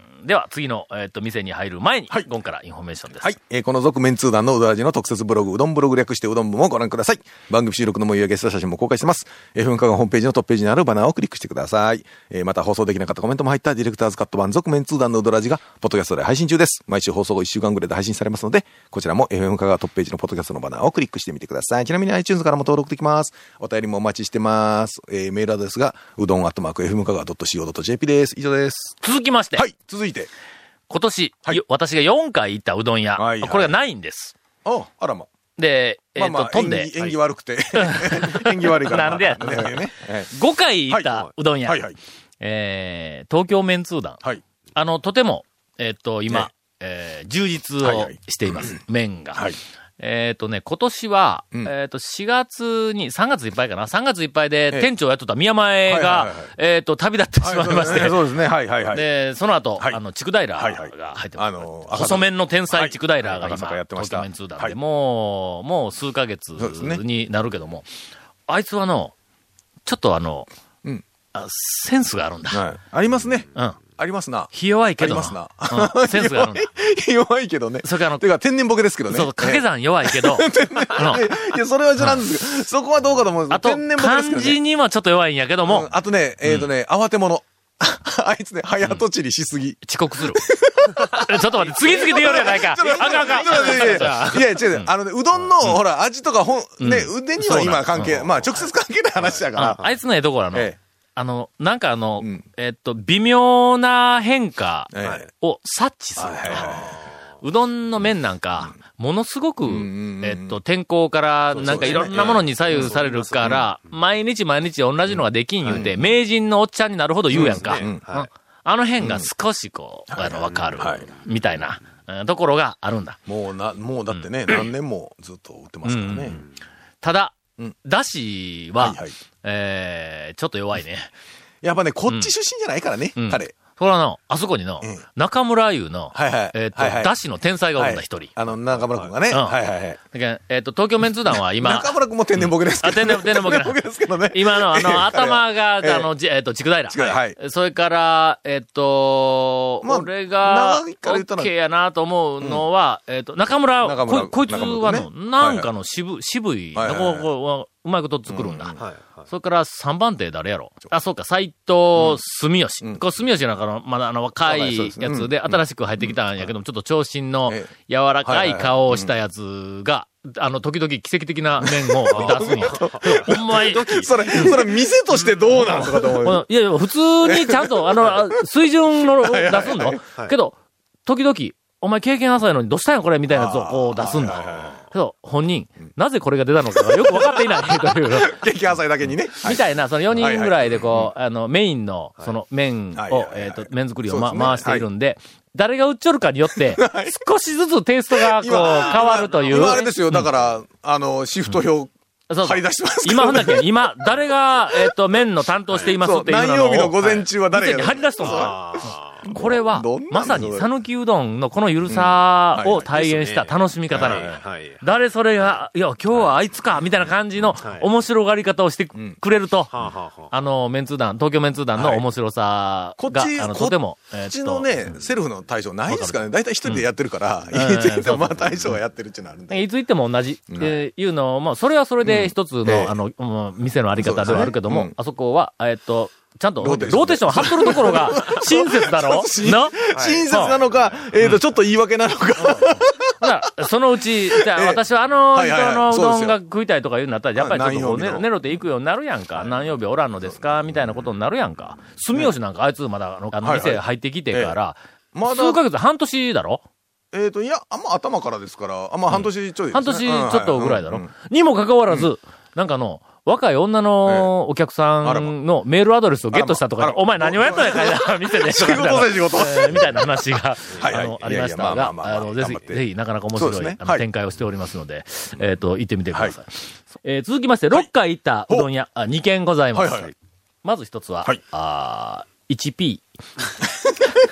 では、次の、えっと、店に入る前に、はいゴンからインフォメーションです。はい。えーこの続面通談のうどらじの特設ブログ、うどんブログ略してうどん部もご覧ください。番組収録の模様やゲスト写真も公開してます。えー、噴火がホームページのトップページにあるバナーをクリックしてください。えーまた放送できなかったコメントも入ったディレクターズカット版続面通談のうどらじが、ポッドキャストで配信中です。毎週放送後1週間ぐらいで配信されますので、こちらも FM 香川トップページのポッドキャストのバナーをクリックしてみてください。ちなみに iTunes からも登録できます。お便りもお待ちしてます。えーメールアドレスが、うどんアットマーク FM 香川 .co.jp です。以上です。続きまして、はい。続いて。今年、はいよ私が4回行ったうどん屋、はいはいこれがないんです。あ、あらま。で、えっ、と、飛ん演で技、演技悪くて。 演技悪いから。なんでやねねはい5回行ったうどん屋、はいはい。えー東京メンツー団、はい。あの、とても、えっ、と、今、ねえー充実はいをはいしています、麺が。はいえっ、とね、今年は、うんえっ、と、4月に、3月いっぱいかな ?3 月いっぱいでええ店長をやっとった宮前はいがはいはいはい、えっ、と、旅立ってしまいまして、そうですね。はいはいはい。で、その後、はいあの、筑平がはい入はっいてます。あの赤坂細麺の天は才い筑平がはい今、赤坂やってまし東京たメンツー団で、はいもう、もう数ヶ月そうですねになるけども、あいつはの、ちょっとあの、うんあセンスがあるんだ。はい。ありますね。うん。ありますな。ひ弱いけどな。ありますなうんセンスがあるんだ。 弱いけどね。それからあのてか、天然ボケですけどね。そう、掛けね算弱い けど。うんいや、それはじゃなんですけど、そこはどうかと思うんであすと、けど、天然ボケです漢けどね字。にはちょっと弱いんやけどうんも、あとね、えっ、とね、慌て者。 あいつね、早とちりしすぎ。遅刻する。 ちょっと待って、次々で言うやないか。あちょっとかんあかんちょっと待っていやいやいや、違う、あのね、うどんの、ほら、味とか、ほん、ね、腕には今関係、まあ、直接関係ない話だあかあいつのええところなの。ら。えあの、なんかあの、うんえっと、微妙な変化え。えを察知するえ。。はいはいはうどんの麺なんか、ものすごく、んうんえっと、天候から、なんかいろんなものに左右されるから、毎日毎日同じのができん言うて、名人のおっちゃんになるほど言うやんか。そうですねうんはいあの辺が少しこう、あの、わかる、みたいな、うんところがあるんだ。いもうな、もうだってね、何年もずっと売ってますからね。ただうん、だしはは、いはい。えー、ちょっと弱いね。やっぱね、こっち出身じゃないからね、うん彼。それはの、あそこにのええ、中村優の、はいはいえっと、はいはいだしの天才がおるんだ、はい一人。あの、中村君がね。うんはいはいはい。だけんえっと、東京メンツ団は今、中村君も天然ボケですけどね。あ天然天然ボケなですけどね。今のあ ええの、頭が、あええの、じえっと、ちくだいら。千代平はいそれから、えっと、まあ俺が、オ長いから言ったッらケーやなと思うのは、えっと、中村、中村ここいつ中は村の、ねなんかの渋、渋い、はいはいはいこうこううまいこと作るんだ。はいはいそれから3番手誰やろあ、そうか、斎藤住吉。うんこう住吉なんかの、まだあの若いそやうですそうですつで、新しく入ってきたんやけども、ちょっと長身のえ柔らかい顔をしたやつが、あの、時々奇跡的な面を出 すんや。ほんまに。それ、それ店としてどうなんとかと思うこよ。のいやいや、普通にちゃん と、あの、あ水準の出すんのけど、時々、お前経験浅いのにどうしたんやこれみたいなやつをこう出すんだ。けど、本人、なぜこれが出たのかがよく分かってい ないという。激野菜だけにね。みたいな、その4人ぐらいでこう、あの、メインの、その麺はいはいをは、いえっと、麺作りをそうまですね回しているんで、誰が打っちょるかによ って、少しずつテイストがこう、変今わるという。今あれですよ、だから、あの、シフト表、そうそ張うり出してますけど今ほんだけ、今、誰が、えっと、麺の担当していますそうっていうのを何曜日の午前中は誰見がせて張り出しとんか。あこれはどんな、んまさそにれ讃岐うどんのこのゆるさうんをはい体現したですね楽しみー方なんだ。はいはい誰それが、いや、今日はあいつか、みたいな感じのはい面白がり方をしてんくれると、はあはあはああの、メンツー団、東京メンツー団のはい面白さこっが、ちあの、ことても、こえっーちっのと、ね、セルフの対象ないですからね。大体一人でやってるから、 ん家でうんまあ大将がやってるっていうのあるんで。いつ行っても同じっていうのを、まあ、それはそれで一つええの、あの、うん店のあり方ではあるけどそうもですね、あそこは、えーっと、ちゃんと、ロローーテテーーシションでョン張っとるところ が、親切だろな親切なのか、えっと、ちょっと言い訳なのか。ほんならそのう ち、じゃあええ私はあのはいはいはい人のうそうでどすんがよ食いたいとか言うんだったら、やっぱりちょっとこう何曜日ねの寝ろて行くようになるやんか。何曜日おらんのですかみたいなことになるやんか。住吉なんかあいつまだあのあのはいはい店入ってきてから、まだ数、ヶ月、半年だろ えっと、いや、あんま頭からですから、あんま半年ちょいですね。半年ちうょんっとぐらいだうんろうんにもかかわらず、なんかの、若い女のお客さんのメールアドレスをゲットしたとあか、らまお前何をやったんや、会社店で。 仕事だ仕事。え ーみたいな話が、 はいはあいの、あいりやまいしやたまがあ、まあまああの、ぜ頑張っひ、てぜひ、なかなか面そ白うい、ですねあはのい展開をしておりますので、えっ、と、行ってみてください。えー続きまして、6回行ったうどん屋、あ2軒ございます。はいはいまず一つは、はいあー 1P。